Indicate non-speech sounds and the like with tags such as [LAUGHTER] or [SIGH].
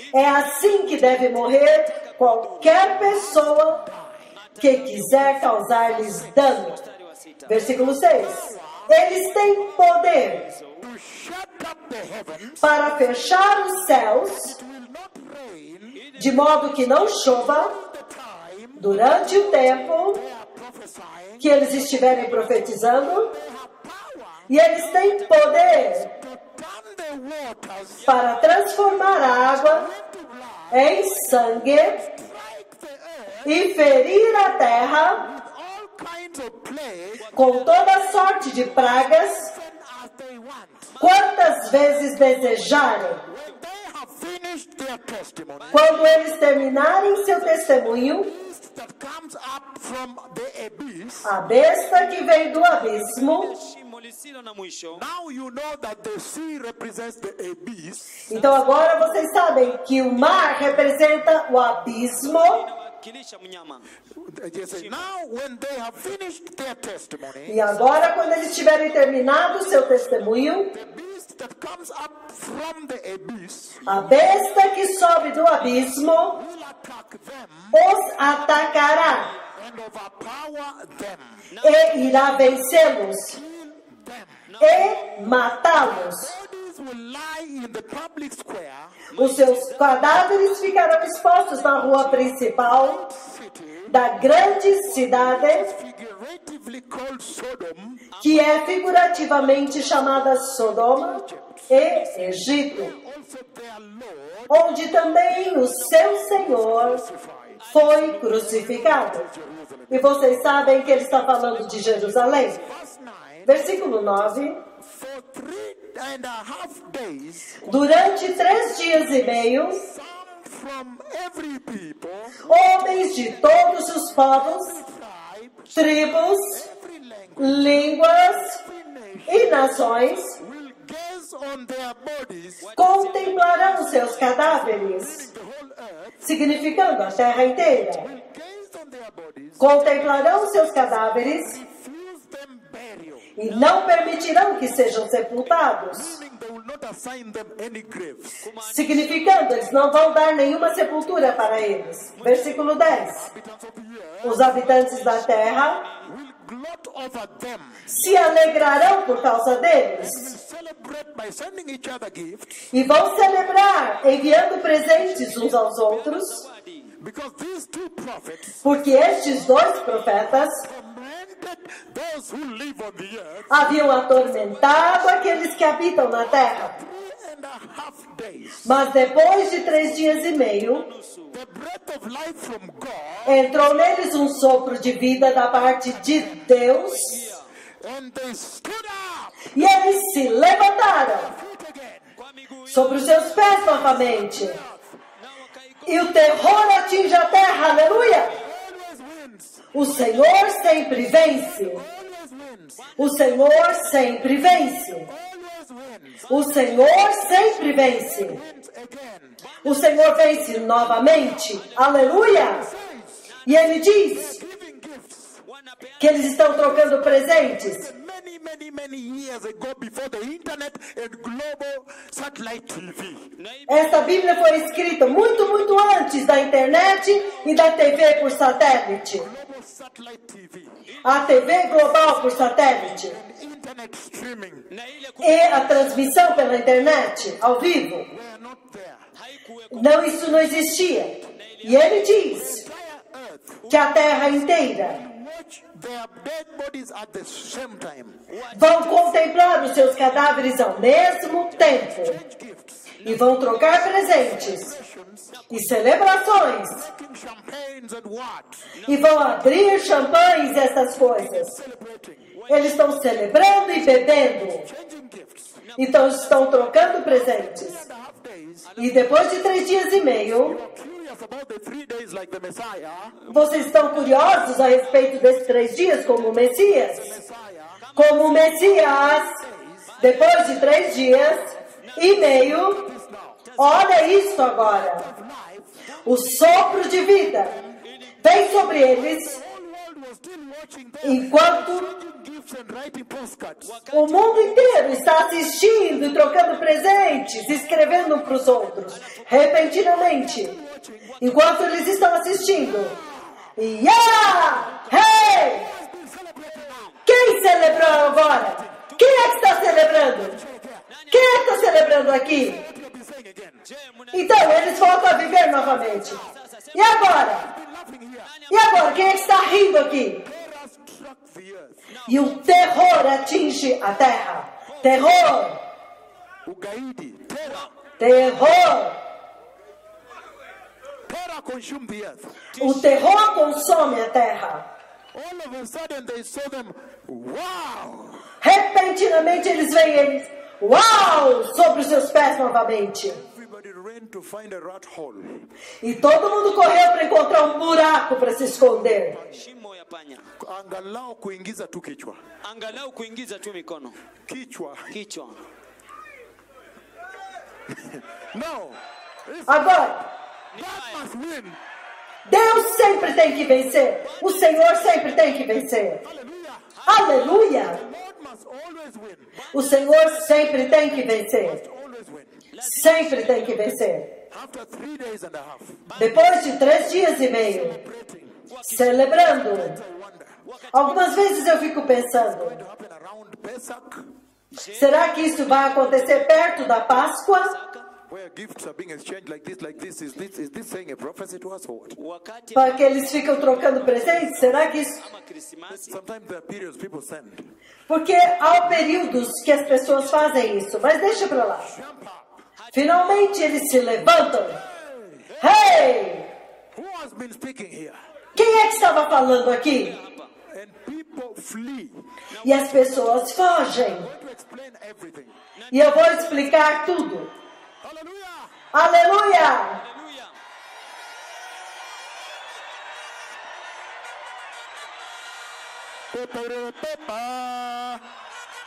É assim que deve morrer qualquer pessoa que quiser causar-lhes dano. Versículo 6. Eles têm poder para fechar os céus, de modo que não chova durante o tempo. Que eles estiverem profetizando, e eles têm poder para transformar a água em sangue e ferir a terra com toda sorte de pragas, quantas vezes desejarem. Quando eles terminarem seu testemunho, beast that comes up from the abyss, a besta que vem do abismo. Shimo lisilo na mwisho. now you know that the sea represents the abyss. Então agora vocês sabem que o mar representa o abismo. Inawakilisha mnyama. They say, now when they have finished their testimony, E agora, quando eles tiverem terminado seu testemunho, the beast that comes up from the abyss. A besta que sobe do abismo os atacará. e irá vencê-los. E matá-los. Os seus cadáveres ficarão expostos na rua principal da grande cidade, que é figurativamente chamada Sodoma e Egito, onde também o seu Senhor foi crucificado. E vocês sabem que ele está falando de Jerusalém. Verse 9 Versículo 9. For three and a half days, Durante três dias e meio, homens de todos os povos, tribos, línguas e nações contemplarão seus cadáveres, significando a terra inteira. Contemplarão seus cadáveres e não permitirão que sejam sepultados. Significando, eles não vão dar nenhuma sepultura para eles. Versículo 10. Inhabitants of the earth Os habitantes da terra se alegrarão por causa deles e vão celebrar enviando presentes uns aos outros, porque estes dois profetas haviam atormentado aqueles que habitam na terra. Mas depois de três dias e meio, entrou neles um sopro de vida da parte de Deus e eles se levantaram sobre os seus pés novamente. E o terror atinge a terra, aleluia! O Senhor sempre vence. O Senhor sempre vence. O Senhor sempre vence. O Senhor vence novamente. Aleluia! E ele diz que eles estão trocando presentes. Esta Bíblia foi escrita muito, muito antes da internet e da TV por satélite. A TV global por satélite. E a transmissão pela internet, ao vivo. Não, isso não existia. E ele diz que a terra inteira watch their dead bodies at the same time. vão contemplar os seus cadáveres ao mesmo tempo e vão trocar presentes e celebrações e vão abrir champanhes e essas coisas. Eles estão celebrando e bebendo. Então estão trocando presentes. E depois de três dias e meio, vocês estão curiosos a respeito desses três dias como o Messias? Como o Messias, depois de três dias e meio. Olha isso agora. O sopro de vida vem sobre eles enquanto. O mundo inteiro está assistindo, trocando presentes, escrevendo para os outros, repentinamente, enquanto eles estão assistindo. Yeah! Hey! Quem celebrou agora? Quem é que está celebrando? Quem é que está celebrando aqui? You'll be saying again. Je, mna- Então eles voltam a viver novamente. E agora? E agora? Quem é está rindo aqui? E o terror atinge a terra. Terror! Terror. O terror consome a terra. Repentinamente eles veem eles. Uau! Sobre os seus pés novamente. E todo mundo correu para encontrar um buraco para se esconder. shimo ya panya Angalau kuingiza tu kichwa. angalau kuingiza tu mikono Kichwa. kichwa [LAUGHS] No. If Agora, God must win. Deus sempre tem que vencer. O Senhor sempre tem que vencer. Aleluia! Win. O Senhor sempre tem que vencer. Sempre tem que vencer. Depois de três dias e meio, celebrando, algumas vezes eu fico pensando: será que isso vai acontecer perto da Páscoa? Para que eles ficam trocando presentes? Será que isso. Porque há períodos que as pessoas fazem isso, mas deixa pra lá. Finalmente eles se levantam. Hey! Who has been speaking here? Quem é que estava falando aqui? And people flee. E as pessoas fogem. E eu vou explicar tudo. Hallelujah. Aleluia!